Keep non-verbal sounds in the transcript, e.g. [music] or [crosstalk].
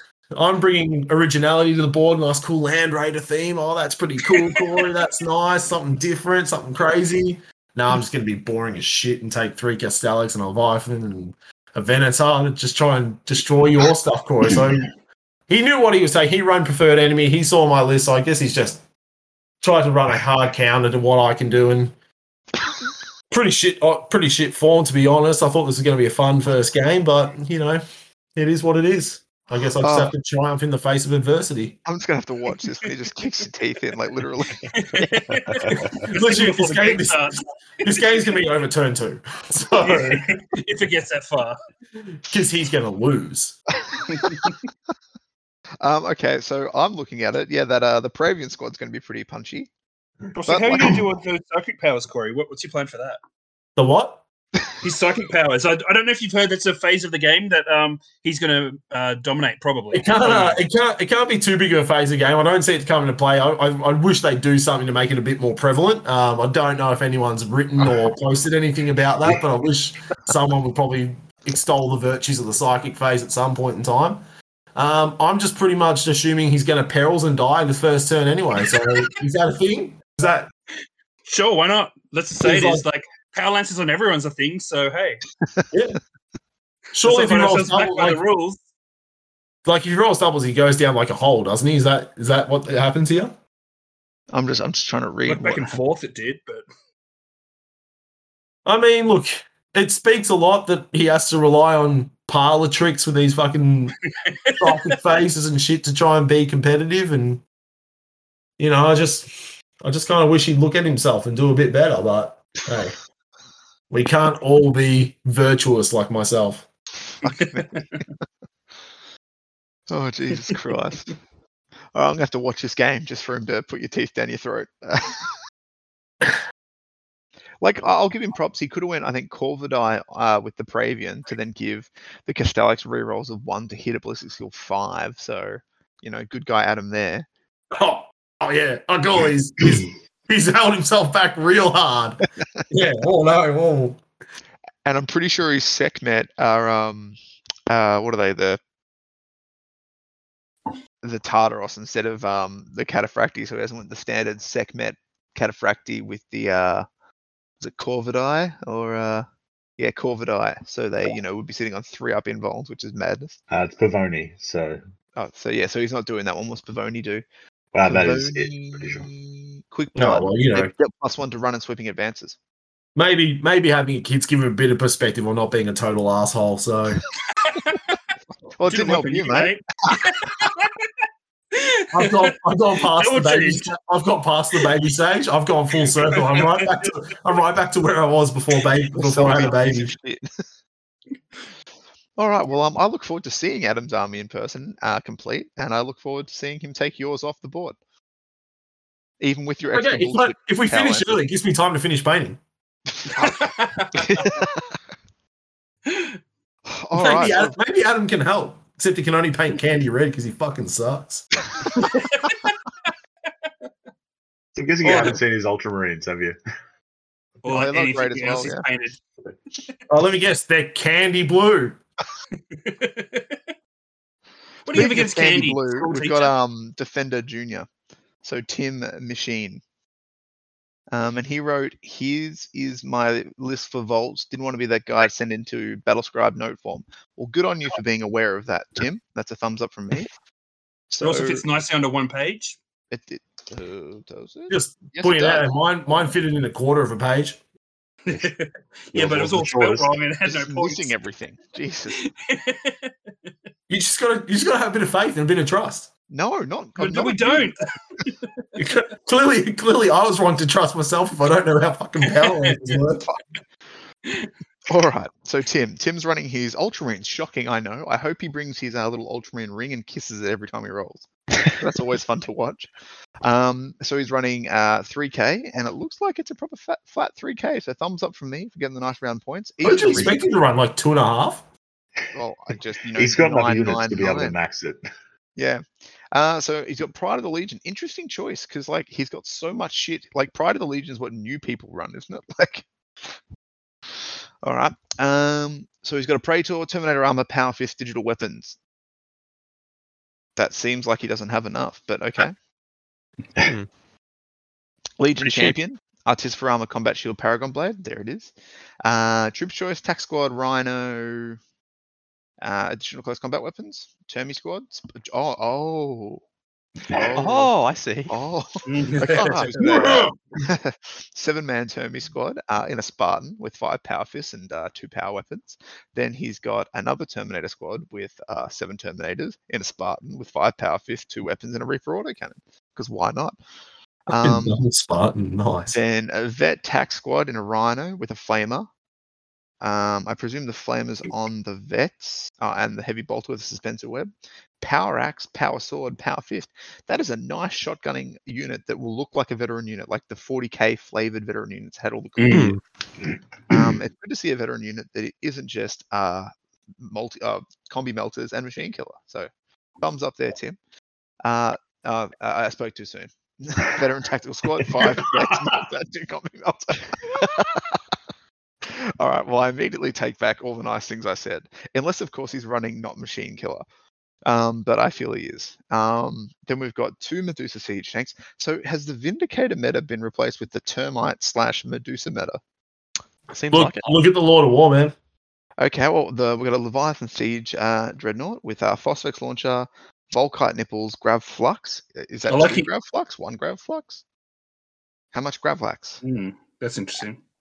I'm bringing originality to the board. Nice, cool Land Raider theme. Oh, that's pretty cool, Corey. That's nice. Something different, something crazy. No, I'm just going to be boring as shit and take three Castalics and a Leviathan and a Venator and just try and destroy your stuff, Corey. So he knew what he was taking. He ran preferred enemy. He saw my list. So I guess he's just tried to run a hard counter to what I can do and pretty shit, oh, pretty shit form to be honest. I thought this was going to be a fun first game, but you know, it is what it is. I guess I just Oh. have to triumph in the face of adversity. I'm just gonna have to watch this when he just kicks your teeth in, like [laughs] literally. Literally, [laughs] Before this the game, game this, starts, this game's gonna be overturned too, [laughs] so [laughs] if it gets that far. because he's gonna lose. Um, okay, so I'm looking at it. Yeah, that uh, the Pravian squad's going to be pretty punchy. So But how are you like- going to do with those psychic powers, Corey? What, what's your plan for that? The what? His psychic powers. I, I don't know if you've heard that's a phase of the game that um he's going to uh, dominate, probably. Um, It can't. Uh, it can't. It can't be too big of a phase of game. I don't see it coming to play. I, I, I wish they would do something to make it a bit more prevalent. Um, I don't know if anyone's written [laughs] or posted anything about that, but I wish someone would probably extol the virtues of the psychic phase at some point in time. Um, I'm just pretty much assuming he's going to perils and die in his first turn anyway. [laughs] So is that a thing? Is that Sure, why not? Let's just say it He's is like power lances on everyone's a thing. So hey, surely if that's he not rolls us back double, by like, the rules. like if he rolls doubles, he goes down like a hole, doesn't he? Is that is that what happens here? I'm just, I'm just trying to read. Went back what- and forth, it did, but I mean, look, it speaks a lot that he has to rely on parlor tricks with these [laughs] fucking fucking faces and shit to try and be competitive. And you know, I just, I just kind of wish he'd look at himself and do a bit better. But hey, we can't all be virtuous like myself. [laughs] Oh Jesus Christ! All right, I'm gonna have to watch this game just for him to put your teeth down your throat. [laughs] like I- I'll give him props. He could have went, I think, Corvidai uh, with the Pravian to then give the Castellix rerolls of one to hit a ballistic skill five. So you know, good guy Adam there. Oh, oh yeah, I go. He's, [laughs] [laughs] he's he's held himself back real hard. [laughs] yeah. Oh no. Oh. And I'm pretty sure his Sekhmet are um uh what are they the the Tartaros instead of um the Cataphracti, so he hasn't went the standard Sekhmet Cataphracti with the uh is it Corvidae or uh yeah Corvidae. So they you know would be sitting on three up involves, which is madness. Uh, it's Pavoni, so Oh, so yeah, so he's not doing that one. What's Pavoni do? uh, that is it. Pretty sure. Pavoni- Quick No. blood. Oh, Well, you know. They get plus one to run and sweeping advances. Maybe, maybe having a kid's give him a bit of perspective on not being a total asshole. So Well, it didn't help you, mate. [laughs] I've gone, I've gone past That the would baby. change. sta- I've gone past the baby stage. I've gone full circle. I'm right back to. I'm right back to where I was before baby. Before I had Sorry, a baby. piece of shit. All right. Well, um, I look forward to seeing Adam's army in person, uh, complete, and I look forward to seeing him take yours off the board, even with your extra Okay, if, I, bullshit. if we Power finish answer. early, it gives me time to finish painting. [laughs] [laughs] All maybe, right. well, Adam, maybe Adam can help, except he can only paint candy red because he fucking sucks. So I'm guessing you Oh. haven't seen his Ultramarines, have you? [laughs] Or Yeah, like they're not great anything as else well, he's yeah. painted. Oh, let me guess, they're candy blue. [laughs] What do you speaking of have against candy? Blue, School we've teacher? got um, Defender Junior, so Tim Machine. Um, and he wrote, "His is my list for vaults. Didn't want to be that guy to send into Battlescribe note form. Well, good on you for being aware of that, Tim. That's a thumbs up from [laughs] me. It So also fits nicely under one page. [laughs] It, it, uh, does it? Just Yes, putting it it does. out there, uh, mine, mine fitted in a quarter of a page. yeah, Yours but it was all wasn't spelled shortest. wrong and it had no Just points. missing everything. [laughs] Jesus. You just gotta, you just gotta have a bit of faith and a bit of trust. No, not. But not we you. don't. clearly, clearly, I was wrong to trust myself if I don't know how fucking power [laughs] lenses work. All right. So Tim, Tim's running his Ultramarines. Shocking, I know. I hope he brings his uh, little Ultramarine ring and kisses it every time he rolls. That's always fun to watch. Um, so he's running uh, 3K, and it looks like it's a proper fat, flat 3K. So thumbs up from me for getting the nice round points. What did you Even the ring- expect him to run? Like two and a half? Well, I just you know He's got enough nine, units nine, to be able to nine. max it. Yeah. Uh, so he's got Pride of the Legion. Interesting choice because like he's got so much shit. Like Pride of the Legion is what new people run, isn't it? [laughs] Like, all right. Um, so he's got a Praetor, Terminator armor, Power Fist, digital weapons. That seems like he doesn't have enough, but okay. [laughs] Hmm. Legion Pretty cheap. Champion, Artist for Armor, Combat Shield, Paragon Blade. There it is. Uh, Troop Choice, Tax Squad, Rhino, uh, additional close combat weapons, Termi squads. Oh, oh, Oh, Oh, I see. oh. [laughs] Mm. I can't argue with that. [laughs] seven man's Hermes squad uh, in a Spartan with five power fists and uh, two power weapons. Then he's got another Terminator squad with uh, seven Terminators in a Spartan with five power fists, two weapons, and a Reaper autocannon. Because why not? Um, Double Spartan, nice. then a Vet Tax squad in a Rhino with a Flamer. Um, I presume the Flamer's on the Vets uh, and the Heavy Bolter with a suspensor web. Power Axe, Power Sword, Power Fist. That is a nice shotgunning unit that will look like a veteran unit, like the 40k flavored veteran units had all the cool Hmm. Mm. um, it's good to see a veteran unit that it isn't just uh, multi uh, combi melters and machine killer. So thumbs up there, Tim. Uh, uh, I I spoke too soon. [laughs] veteran tactical squad five Blades Melter, two combi melter. [laughs] all right. Well, I immediately take back all the nice things I said, unless of course he's running not machine killer. Um, but I feel he is. Um, then we've got two Medusa siege tanks. So has the Vindicator meta been replaced with the Termite slash Medusa meta? Seems Look, like it. look at the Lord of War, man. Okay, well, the, we've got a Leviathan Siege uh, Dreadnought with our Phosphex Launcher, Volkite Nipples, Grav Flux. I- Is that I like two it. Grav Flux? One Grav Flux? How much Grav Flux? Hmm. Mm, That's interesting.